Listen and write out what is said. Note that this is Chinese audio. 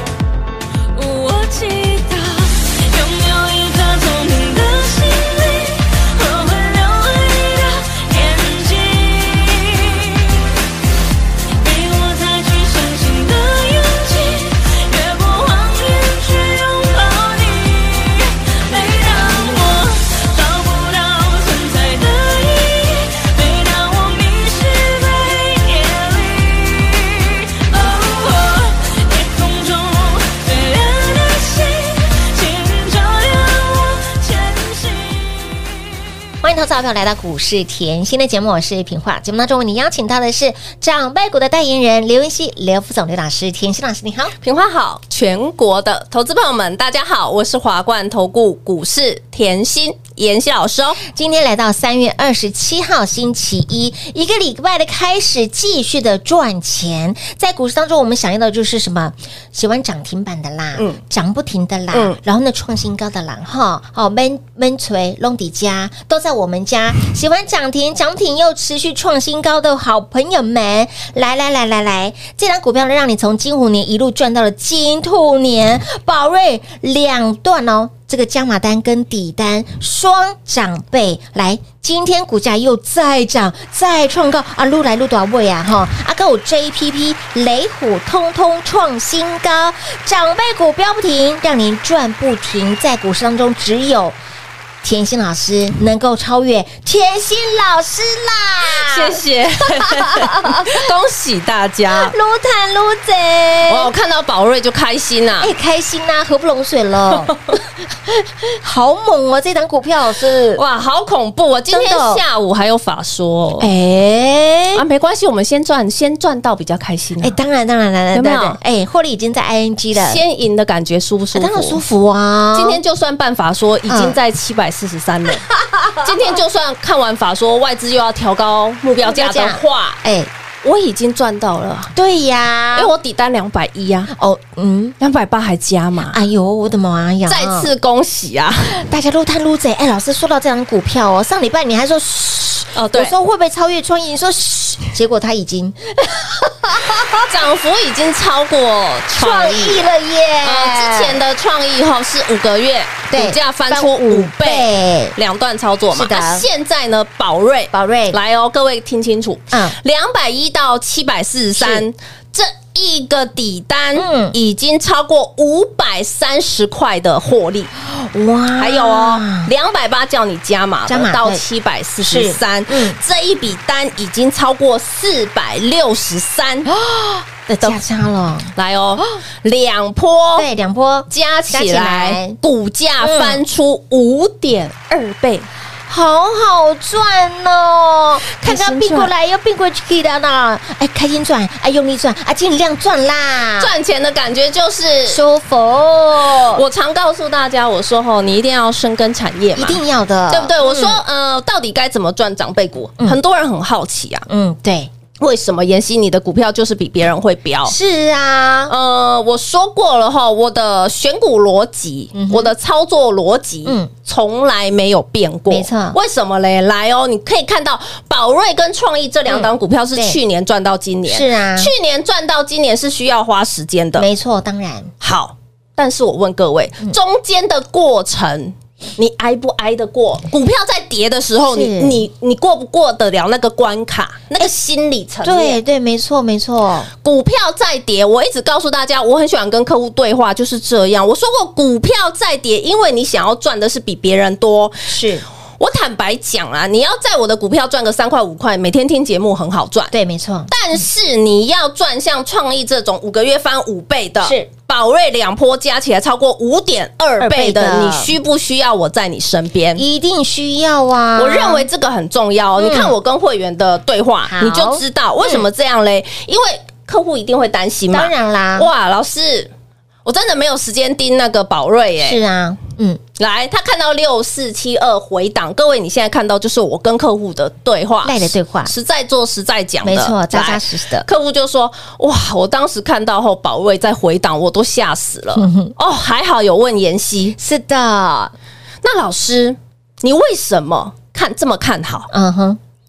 我祈祷拥有一颗透明的心灵和会流泪的眼睛，给我再去相信的勇气，越过谎言去拥抱你。每当我找不到存在的意义，每当我迷失在夜里，哦，夜空中最亮的星，请照亮我前行。欢迎投资好朋友来到股市甜心的节目，我是平化。节目当中为你邀请到的是长辈股的代言人刘云熙、刘副总、刘老师、甜心老师，你好。平花好，全国的投资朋友们，大家好，我是华冠投顾股市甜心妍希老师哦。今天来到三月二十七号星期一，一个礼拜的开始，继续的赚钱。在股市当中，我们想要的就是什么？喜欢涨停板的啦，嗯涨不停的啦，嗯然后呢创新高的啦，哈，哦闷闷锤、弄底加都在我们家。喜欢涨停、涨停又持续创新高的好朋友们，来来来来来，这档股票呢，让你从金虎年一路赚到了金兔年，宝瑞两段哦。这个加码单跟底单双涨倍，来，今天股价又再涨再创高啊，撸来撸多少位啊哈，啊跟我 JPP 雷虎通通创新高，长辈股飙不停，让您赚不停，在股市当中只有。甜心老师能够超越甜心老师啦！谢谢， 恭喜 大家！撸坦撸贼，哇，我看到宝瑞就开心啊呐、哎、开心呐、合不拢水 了，好猛哦！这档股票是哇，好恐怖哦！今天真的哦下午还有法说、哦，哎、啊，没关系，我们先赚，先赚到比较开心、啊。哎、当然当然当然有没当有然，哎、获利已经在 ING 了，先赢的感觉舒不舒啊服？当然舒服啊。今天就算办法说已经在七百四十 三了，今天就算看完法说外资又要调高目标价的话，哎、我已经赚到了，对呀，因为我底单两百一啊，哦嗯，两百八还加嘛。哎呦我的妈呀！啊再次恭喜啊！大家撸探撸贼，哎、老师说到这档股票哦，上礼拜你还说嘘，哦对我说会不会超越创意？你说嘘，结果它已经涨幅已经超过创创意意。了耶！呃，之前的创意哈是五个月对股价翻出五翻倍，倍，两段操作嘛。是的那现在呢，宝瑞宝瑞来哦，各位听清楚，嗯两百一到七百四是十三这一个底单，嗯已经超过五百三十块的获利。哇！还有哦，两百八叫你加码啊加码的到对七百四十三嗯，这一笔单已经超过四百六十三，哦的价差了，来哦，两波对，两波加加起起来嗯来，股价翻出五点二倍，好好赚哦！看开心看并过来又并过去的呢，哎，开心赚，哎，用力赚，啊，尽量赚啦，赚钱的感觉就是舒服，我常告诉大家，我说吼，你一定要深耕产业一嘛，定嗯要的，对不？对？我说，呃，到底该怎么赚长辈股？很多人很好奇啊，嗯，对，为什么妍希你的股票就是比别人会飙？是啊，呃，我说过了哈，我的选股逻辑，我的操作逻辑，嗯嗯，从来没有变过。没错为什么嘞？来哦，你可以看到宝瑞跟创意这两档股票是嗯对去年赚到今年，是啊去年赚到今年是需要花时间的。没错，当然嗯好，但是我问各位，中间的过程你挨不挨得过？股票在跌的时候，是哎你你你过不过得了那个关卡？那个心理层面。对对，没错没错，股票在跌，我一直告诉大家，我很喜欢跟客户对话，就是这样。我说过，股票在跌，因为你想要赚的是比别人多。是我坦白讲啊，你要在我的股票赚个三块五块，每天听节目很好赚。对，没错，但是你要赚像创意这种五个月翻五倍的，是宝瑞两波加起来超过五点二倍二倍的，的你需不需要我在你身边？一定需要啊。我认为这个很重要哦、嗯你看我跟会员的对话，好你就知道为什么这样嘞？因为客户一定会担心嘛当。然啦，哇，老师，我真的没有时间盯那个宝瑞耶、是啊，嗯，来，他看到六四七二回档，各位你现在看到就是我跟客户的对话，赖的对话实在做实在讲的，没错，扎扎来实实的，客户就说：“哇，我当时看到后保卫在回档，我都吓死 了。哦，还好有问妍希。是的，那老师，你为什么看这么看好？嗯哼，